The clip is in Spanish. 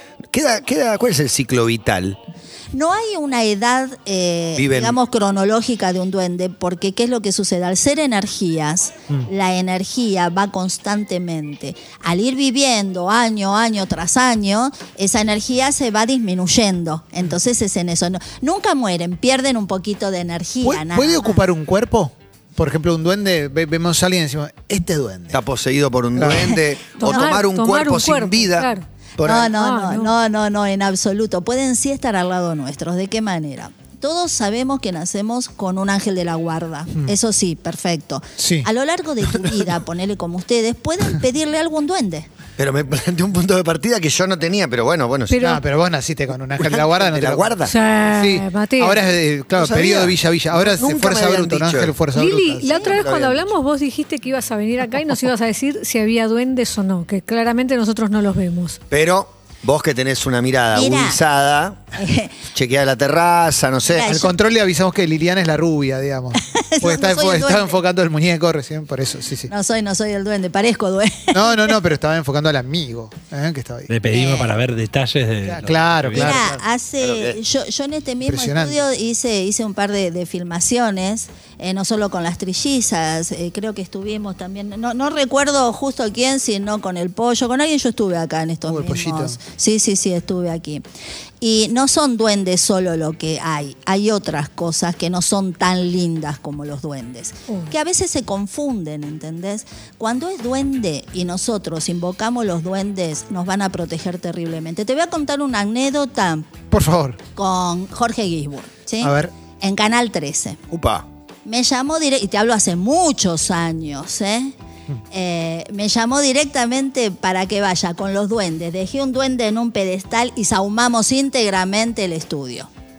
Queda, queda, ¿Cuál es el ciclo vital? No hay una edad, eh, Viven. digamos, cronológica de un duende, porque ¿qué es lo que sucede? Al ser energías, la energía va constantemente. Al ir viviendo año, año tras año, esa energía se va disminuyendo. Entonces es en eso. No- nunca mueren, pierden un poquito de energía. ¿Puede, nada puede más. ocupar un cuerpo? Por ejemplo, un duende, ve- vemos a alguien y decimos, este duende. Está poseído por un duende o Tomar- tomar un tomar cuerpo un sin cuerpo, vida. claro. Por no, ahí. no, Ah, no, no. no, no, no, en absoluto. Pueden sí estar al lado nuestros. ¿De qué manera? Todos sabemos que nacemos con un ángel de la guarda. Eso sí, perfecto. Hmm. Sí. A lo largo de tu vida, ponele como ustedes, pueden pedirle algo a un duende. Pero me planteó un punto de partida que yo no tenía, pero bueno, bueno. sí. Pero- no, Ah, pero vos naciste con un ángel de la guarda. No ¿De te la lo- guarda? Sí, Sí, Matías. ahora es, eh, No claro, sabía. periodo Villa Villa. Ahora es Nunca de me fuerza habían bruta, un dicho. ángel fuerza Lili, bruta. la otra vez lo cuando habían hablamos vos dijiste que ibas a venir acá y nos ibas a decir si había duendes o no, que claramente nosotros no los vemos. Pero vos que tenés una mirada Mira. agudizada, chequea la terraza, no sé. Mira, Al yo- control le avisamos que Liliana es la rubia, digamos. No, Porque está- no soy porque el estaba duende. enfocando el muñeco recién, por eso, sí, sí. No soy, no soy el duende, parezco duende. No, no, no, pero estaba enfocando al amigo eh, que estaba ahí. Le pedimos para ver detalles de. Claro, lo- claro. Mira, claro. hace yo, yo en este mismo Impresionante. estudio hice hice un par de, de filmaciones, eh, no solo con las trillizas, eh, creo que estuvimos también, no, no recuerdo justo quién, sino con el pollo, con alguien yo estuve acá en estos Uh, el pollito. mismos. Sí, sí, sí, estuve aquí. Y no son duendes solo lo que hay, hay otras cosas que no son tan lindas como los duendes, que a veces se confunden, ¿entendés? Cuando es duende y nosotros invocamos los duendes, nos van a proteger terriblemente. Te voy a contar una anécdota Por favor. con Jorge Gisburg, ¿sí? A ver. En Canal 13. Upa. Me llamó directamente, y te hablo hace muchos años, ¿eh? Eh, me llamó directamente para que vaya con los duendes. Dejé un duende en un pedestal y sahumamos íntegramente el estudio.